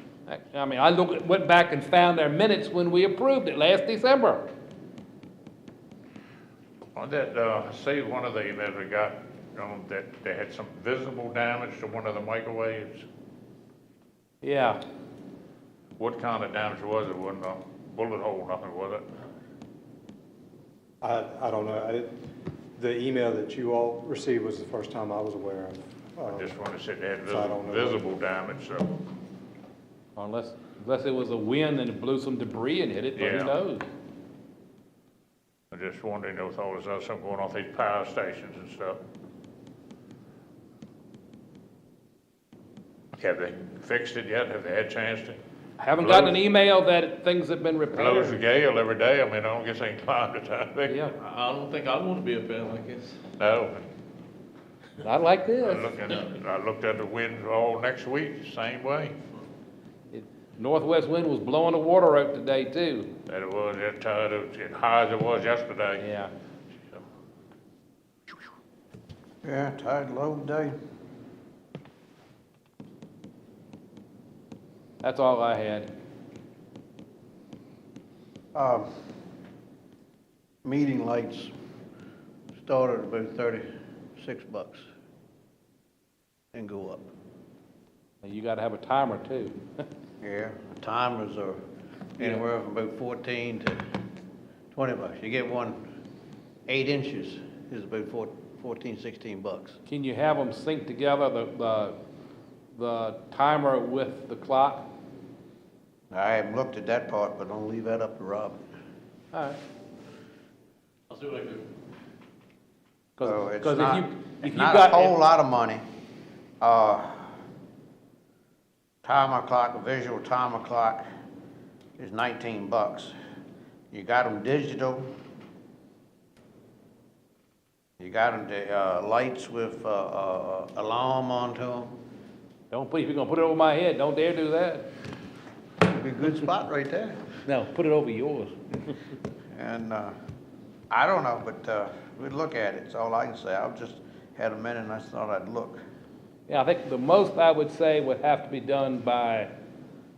I mean, I looked, went back and found our minutes when we approved it last December. On that, uh, I see one of the emails we got, um, that they had some visible damage to one of the microwaves. Yeah, What kind of damage was it? Wasn't a bullet hole, nothing, was it? I, I don't know. I didn't, the email that you all received was the first time I was aware I of. uh, just wanted to say they had Uh-huh. So I don't visible, know. visible damage, so, unless, unless it was a wind and it blew some debris and hit it, but Yeah. who knows? I'm just wondering if all this other stuff going on at these power stations and stuff. Have they fixed it yet? Have they had a chance to? I Haven't gotten an Blows- email that things have been Blows a repaired. gale every day. I mean, I don't guess they can climb the top. Yeah, I I don't think I want to be a fan like this. No, not like I this. looked at, I looked at the wind all next week, same way. It- Northwest wind was blowing the water out today too. That it was, that tide, it was as high as it was yesterday. Yeah, Yeah, tide low day. that's all I had. Um, Meeting lights started about thirty-six bucks and go up. You gotta have a timer too. Yeah. Timers are anywhere from about fourteen to twenty bucks. You get one eight inches is about four- fourteen, sixteen bucks. Can you have them sync together, the, the, the timer with the clock? I haven't looked at that part, but don't leave that up to Rob. All right. I'll see what I can do. So Because, it's because not, if you, if it's you not a whole got, lot of money. Uh, Timer clock, visual timer clock is nineteen bucks. You got them digital. You got them, the, uh, lights with, uh, uh, uh, alarm onto them. don't put, if you're gonna put it over my head, don't dare do that. Be a good spot right there. No, put it over yours. And, uh, I don't know, but, uh, we'd look at it, it's all I can say. I've just had a minute and I thought I'd look. Yeah, I think the most I would say would have to be done by